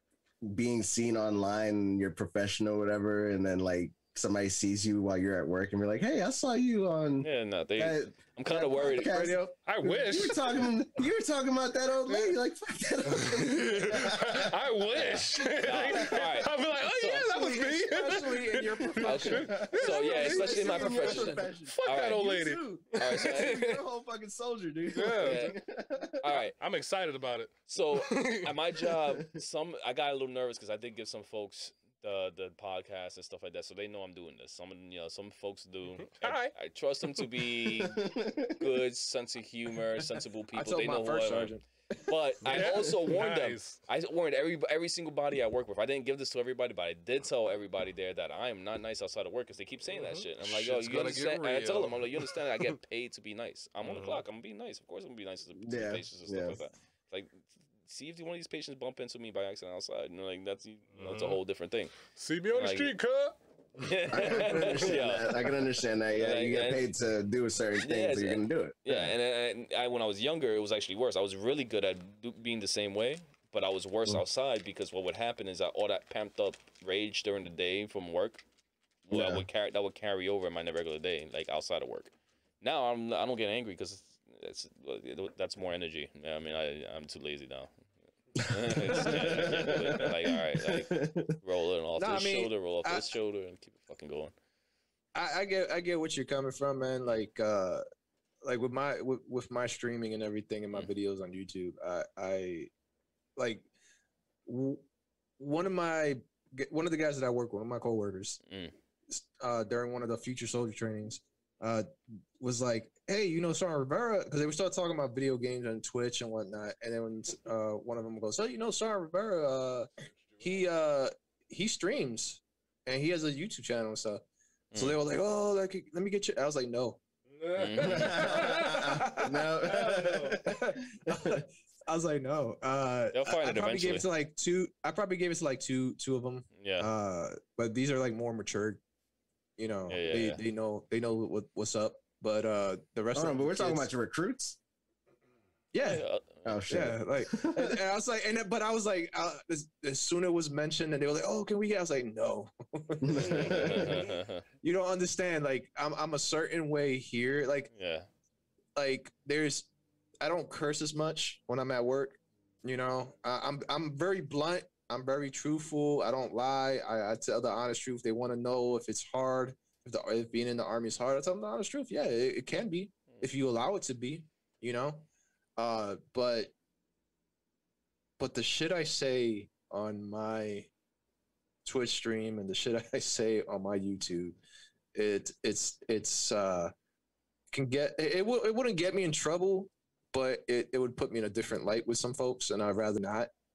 being seen online, you're professional, whatever, and then like somebody sees you while you're at work and be like, "Hey, I saw you on." yeah, no, they. that- I'm kind of worried. podcast." Radio. I You wish. were talking. You were talking about that old lady. Like, fuck that old lady. I wish. right. I'll be like, oh yeah, that was me. Especially in your profession. So yeah, especially in my Your profession. Fuck All that right, old lady. too. All right, so, You're a whole fucking soldier, dude. Yeah. all right. I'm excited about it. So at my job, some I got a little nervous because I did give some folks the the podcast and stuff like that, so they know I'm doing this. Some you know some folks do. I, Alright. I trust them to be good, sense of humor, sensible people. I told they my know first who I am. Sergeant. But I also warned Nice. them. I warned every every single body I work with. I didn't give this to everybody, but I did tell everybody there that I am not nice outside of work because they keep saying that shit. I'm like, yo, Shit's you gonna get understand? And I tell them, I'm like, you understand? I get paid to be nice. I'm on the Mhm. clock. I'm gonna be nice. Of course, I'm gonna be nice to the, to Yeah, patients and stuff yeah. like that. Like, see if one of these patients bump into me by accident outside. You know, like that's you know, it's a Mhm. whole different thing. See me on the Like- street, cuz. I can understand yeah. that. I can understand that. Yeah, Yeah, you get paid to do a certain thing, Yes, so you're gonna do it. Yeah, and, and I, when I was younger, it was actually worse. I was really good at do, being the same way, but I was worse Mm. outside because what would happen is that all that pumped up rage during the day from work, well, Yeah. would carry that would carry over in my regular day, like outside of work. Now I'm I don't get angry because it's, that's more energy. I mean, I I'm too lazy now. It's- like all right, like roll it off No, I mean, shoulder, roll off I- this shoulder, and keep it fucking going. I, I get I get what you're coming from, man. Like uh like with my with, with my streaming and everything and my Mm. videos on YouTube, I I like w- one of my one of the guys that I work with, one of my coworkers, Mm. uh, during one of the future soldier trainings, uh, was like, "Hey, you know Sergeant Rivera?" Because they would start talking about video games on Twitch and whatnot, and then when uh, one of them goes, "So you know Sergeant Rivera? Uh, he uh, he streams and he has a YouTube channel and stuff." So Mm. they were like, "Oh, like, let me get you." I was like, "No." no. I was like, "No." Uh, They'll find I, I it probably gave it to like two. I probably gave it to like two, two of them. Yeah, Uh, but these are like more mature. You know, Yeah, yeah, they yeah. they know they know what what's up. But uh, the rest Hold of on, but we're talking about your recruits. yeah, Yeah, Oh shit. yeah, like, and, and I was like, and but I was like, uh, as, as soon as it was mentioned, and they were like, "Oh, can we get?" I was like, "No, you don't understand. Like, I'm I'm a certain way here. Like, yeah. like there's, I don't curse as much when I'm at work. You know, I, I'm I'm very blunt. I'm very truthful. I don't lie. I, I tell the honest truth. They want to know if it's hard, if the if being in the army is hard. I tell them the honest truth. Yeah, it, it can be if you allow it to be. You know, uh, but but the shit I say on my Twitch stream and the shit I say on my YouTube, it it's it's uh can get it, it, would- it wouldn't get me in trouble, but it, it would put me in a different light with some folks, and I'd rather not